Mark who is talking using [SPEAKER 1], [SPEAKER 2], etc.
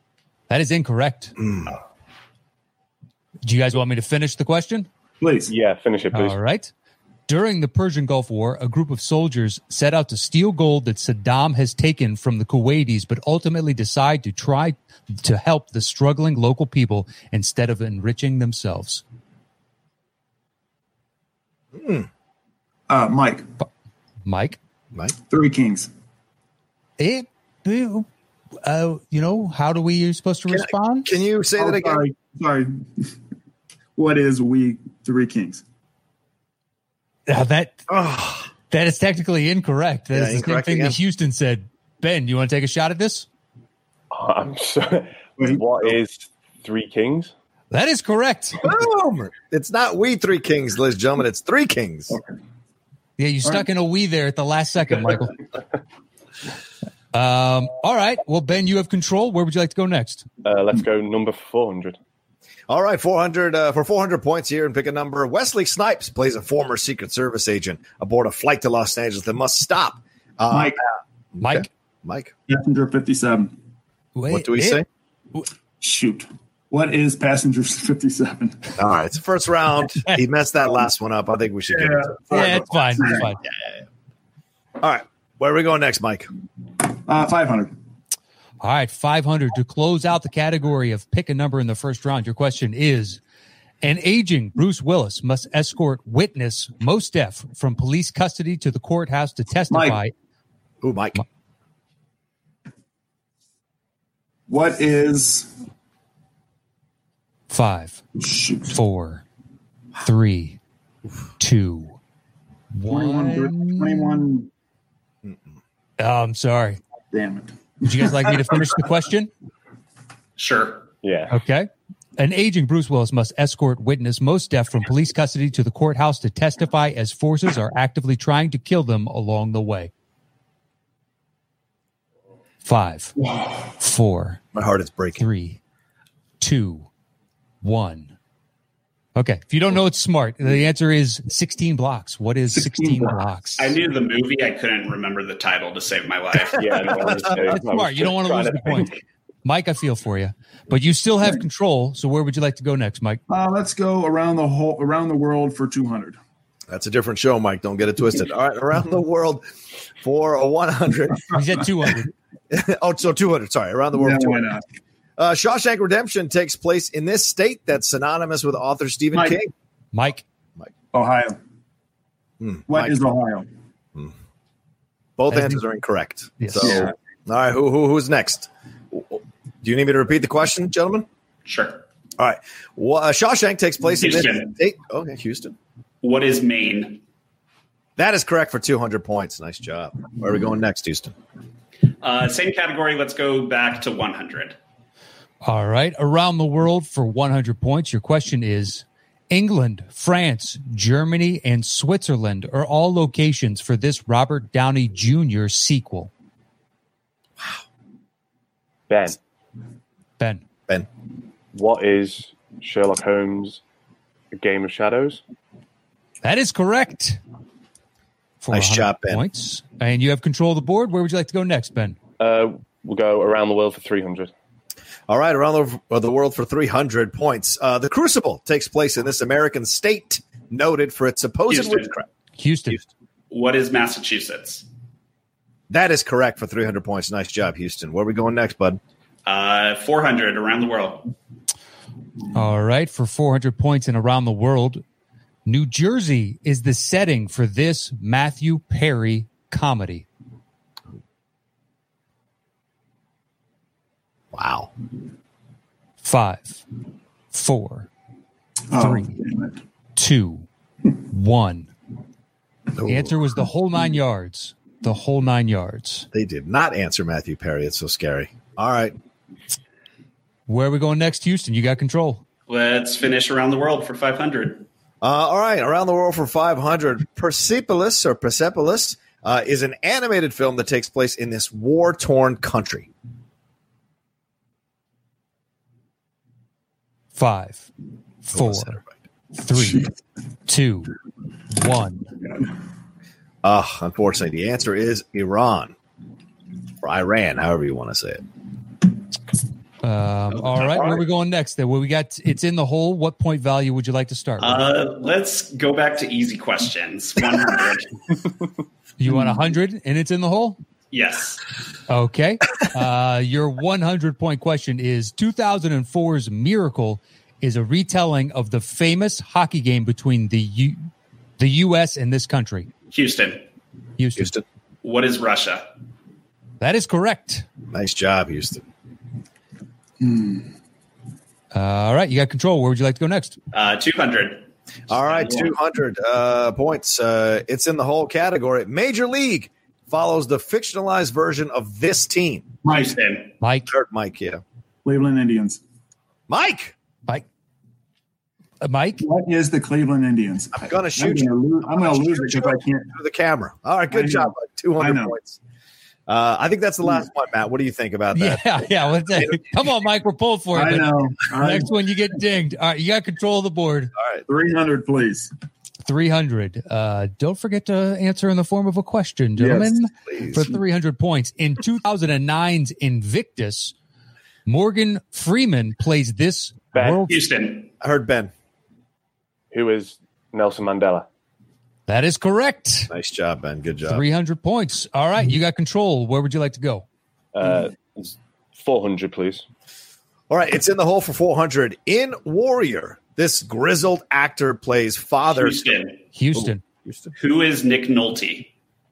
[SPEAKER 1] That is incorrect. Do you guys want me to finish the question?
[SPEAKER 2] Please.
[SPEAKER 3] Yeah, finish it, please.
[SPEAKER 1] All right. During the Persian Gulf War, a group of soldiers set out to steal gold that Saddam has taken from the Kuwaitis, but ultimately decide to try to help the struggling local people instead of enriching themselves.
[SPEAKER 2] Uh, Mike.
[SPEAKER 1] Mike,
[SPEAKER 4] Mike?
[SPEAKER 2] Three Kings.
[SPEAKER 1] it, uh, you know, how do we you're supposed to respond?
[SPEAKER 4] Can you say
[SPEAKER 2] Oh,
[SPEAKER 4] that again?
[SPEAKER 2] sorry. Sorry. what is we three kings?
[SPEAKER 1] Uh, that
[SPEAKER 4] Ugh.
[SPEAKER 1] that is technically incorrect. That
[SPEAKER 4] Yeah,
[SPEAKER 1] is the
[SPEAKER 4] incorrect
[SPEAKER 1] same thing
[SPEAKER 4] again.
[SPEAKER 1] that Houston said. Ben, you want to take a shot at this?
[SPEAKER 3] I'm so.
[SPEAKER 2] Wait.
[SPEAKER 1] Oh.
[SPEAKER 3] What is Three Kings?
[SPEAKER 1] That is correct.
[SPEAKER 4] Boom! It's not we three kings, ladies and gentlemen. It's three kings.
[SPEAKER 1] Yeah, you stuck in a wee there at the last second, Michael. um, all right. Well, Ben, you have control. Where would you like to go next?
[SPEAKER 3] Uh, let's go number 400.
[SPEAKER 4] All right, four hundred uh, for four hundred points here, and pick a number. Wesley Snipes plays a former Secret Service agent aboard a flight to Los Angeles that must stop. Uh,
[SPEAKER 2] Mike.
[SPEAKER 1] Mike,
[SPEAKER 4] Mike,
[SPEAKER 2] Passenger 57.
[SPEAKER 4] what do we say?
[SPEAKER 2] Shoot. What is passenger 57?
[SPEAKER 4] All right, it's the first round. he messed that last one up. I think we should get it.
[SPEAKER 1] Yeah, it's fine. It's fine.
[SPEAKER 4] All right, where are we going next, Mike?
[SPEAKER 2] Uh, 500.
[SPEAKER 1] All right, 500 to close out the category of pick a number in the first round. Your question is An aging Bruce Willis must escort witness most deaf from police custody to the courthouse to testify.
[SPEAKER 2] Mike.
[SPEAKER 4] Ooh, Mike.
[SPEAKER 2] What is.
[SPEAKER 1] Five,
[SPEAKER 2] Shoot.
[SPEAKER 1] four, three, two,
[SPEAKER 2] 21.
[SPEAKER 1] one.
[SPEAKER 2] 21
[SPEAKER 1] Oh, I'm sorry.
[SPEAKER 2] damn it.
[SPEAKER 1] Would you guys like me to finish the question?
[SPEAKER 5] Sure.
[SPEAKER 3] Yeah.
[SPEAKER 1] Okay. An aging Bruce Willis must escort witness most deaf from police custody to the courthouse to testify as forces are actively trying to kill them along the way. Five, four,
[SPEAKER 4] My heart is breaking.
[SPEAKER 1] three, two, one. Okay. If you don't know, it's smart. The answer is 16 blocks. What is 16,
[SPEAKER 2] 16
[SPEAKER 1] blocks?
[SPEAKER 5] I knew the movie. I couldn't remember the title to save my life.
[SPEAKER 3] Yeah, no, I was- I was
[SPEAKER 1] That's Oh. smart. You don't want to
[SPEAKER 3] trying
[SPEAKER 1] lose the
[SPEAKER 3] think.
[SPEAKER 1] point. Mike, I feel for you, but you still have control. So where would you like to go next, Mike?
[SPEAKER 2] Uh, let's go around the whole around the world for two hundred.
[SPEAKER 4] That's a different show, Mike. Don't get it twisted. All right, around the world for a 100.
[SPEAKER 1] He's at 200.
[SPEAKER 4] Oh, so 200. Sorry, around the world.
[SPEAKER 2] Yeah,
[SPEAKER 4] for 200.
[SPEAKER 2] why not?
[SPEAKER 4] Uh, Shawshank Redemption takes place in this state that's synonymous with author Stephen
[SPEAKER 2] Mike.
[SPEAKER 4] King.
[SPEAKER 1] Mike,
[SPEAKER 2] Ohio.
[SPEAKER 4] Hmm,
[SPEAKER 2] What
[SPEAKER 4] Mike,
[SPEAKER 2] is Ohio?
[SPEAKER 4] both
[SPEAKER 1] I
[SPEAKER 4] answers are incorrect.
[SPEAKER 1] Yes.
[SPEAKER 4] So,
[SPEAKER 2] Yeah.
[SPEAKER 4] all right, who, who who's next? Do you need me to repeat the question, gentlemen?
[SPEAKER 5] Sure.
[SPEAKER 4] All right. Well, uh, Shawshank takes place in
[SPEAKER 5] Houston.
[SPEAKER 4] this state. Okay, Houston.
[SPEAKER 5] What is Maine?
[SPEAKER 4] That is correct for 200 points. Nice job. Where are we going next, Houston?
[SPEAKER 5] Uh, same category. Let's go back to 100.
[SPEAKER 1] All right. Around the world for 100 points. Your question is England, France, Germany, and Switzerland are all locations for this Robert Downey Jr. sequel.
[SPEAKER 3] Ben,
[SPEAKER 1] Ben,
[SPEAKER 4] Ben.
[SPEAKER 3] what is Sherlock Holmes? A Game of Shadows.
[SPEAKER 1] that is correct. For
[SPEAKER 4] Nice
[SPEAKER 1] 100
[SPEAKER 4] job, Ben.
[SPEAKER 1] Points. And you have control of the board. Where would you like to go next, Ben?
[SPEAKER 3] Uh, we'll go around the world for three hundred.
[SPEAKER 4] All right, around the, the world for 300 points. Uh, the Crucible takes place in this American state noted for its supposed
[SPEAKER 5] Houston.
[SPEAKER 4] witchcraft.
[SPEAKER 1] Houston.
[SPEAKER 4] Houston.
[SPEAKER 5] What is Massachusetts?
[SPEAKER 4] That is correct for 300 points. Nice job, Houston. Where are we going next, bud?
[SPEAKER 5] Uh, 400 around the world.
[SPEAKER 1] All right, for 400 points and around the world, New Jersey is the setting for this Matthew Perry comedy.
[SPEAKER 4] Wow.
[SPEAKER 1] Five, four,
[SPEAKER 2] Oh,
[SPEAKER 1] Three.
[SPEAKER 2] damn it.
[SPEAKER 1] two, one.
[SPEAKER 4] Ooh.
[SPEAKER 1] The answer was the whole nine yards. The whole nine yards.
[SPEAKER 4] They did not answer Matthew Perry. It's so scary. All right.
[SPEAKER 1] Where are we going next, Houston? You got control.
[SPEAKER 5] Let's finish around the world for 500.
[SPEAKER 4] Uh, all right. Around the world for 500. Persepolis or Persepolis uh, is an animated film that takes place in this war torn country.
[SPEAKER 1] Five, four,
[SPEAKER 4] Almost said it right.
[SPEAKER 1] three, two, one.
[SPEAKER 4] Uh, unfortunately, the answer is Iran or Iran, however you want to say it.
[SPEAKER 1] Um, all right, where are we going next? Then, where we got? It's in the hole. What point value would you like to start? with?
[SPEAKER 5] Uh, let's go back to easy questions. 100.
[SPEAKER 1] you want hundred, and it's in the hole.
[SPEAKER 5] yes.
[SPEAKER 1] Okay. Uh, your 100 point question is 2004's Miracle is a retelling of the famous hockey game between the U- the U.S. and this country.
[SPEAKER 5] Houston.
[SPEAKER 1] Houston.
[SPEAKER 4] Houston.
[SPEAKER 5] What is Russia?
[SPEAKER 1] That is correct.
[SPEAKER 4] Nice job, Houston.
[SPEAKER 1] all right. You got control. Where would you like to go next?
[SPEAKER 5] Uh, 200.
[SPEAKER 4] All right, 200 uh, points. Uh, it's in the whole category. Major League follows the fictionalized version of this team.
[SPEAKER 2] Mike,
[SPEAKER 5] Houston.
[SPEAKER 1] Mike.
[SPEAKER 4] Kurt, Mike, yeah.
[SPEAKER 2] Cleveland Indians.
[SPEAKER 4] Mike,
[SPEAKER 1] Mike. Uh, Mike.
[SPEAKER 2] What is the Cleveland Indians?
[SPEAKER 4] I'm gonna shoot
[SPEAKER 2] I'm gonna lose, I'm gonna lose it because I can't.
[SPEAKER 4] through the camera. All right,
[SPEAKER 2] I
[SPEAKER 4] good
[SPEAKER 2] know.
[SPEAKER 4] job. Mike.
[SPEAKER 2] I
[SPEAKER 4] 200
[SPEAKER 2] know.
[SPEAKER 4] points. Uh, I think that's the last one, Matt. What do you think about
[SPEAKER 1] Yeah.
[SPEAKER 4] that?
[SPEAKER 1] Yeah. what's that? Come on, Mike. We're pulled for
[SPEAKER 2] I
[SPEAKER 1] it.
[SPEAKER 2] know. All right,
[SPEAKER 1] Next one, you get dinged. All right. You got control of the board.
[SPEAKER 4] All right.
[SPEAKER 2] three hundred, please.
[SPEAKER 1] 300. Uh, don't forget to answer in the form of a question, gentlemen.
[SPEAKER 4] Please.
[SPEAKER 1] for 300 points. In 2009's Invictus, Morgan Freeman plays this
[SPEAKER 3] Ben.
[SPEAKER 1] world.
[SPEAKER 5] Houston.
[SPEAKER 4] I heard Ben.
[SPEAKER 3] Who is Nelson Mandela?
[SPEAKER 1] That is correct.
[SPEAKER 4] Nice job, Ben. Good job.
[SPEAKER 1] 300 points. All
[SPEAKER 2] Mm-hmm.
[SPEAKER 1] right, you got control. Where would you like to go?
[SPEAKER 3] Uh,
[SPEAKER 4] Mm-hmm.
[SPEAKER 3] four hundred, please.
[SPEAKER 4] All right, it's in the hole for 400. In Warrior, this grizzled actor plays father.
[SPEAKER 5] Houston.
[SPEAKER 1] Houston.
[SPEAKER 4] Houston.
[SPEAKER 5] Who is Nick Nolte?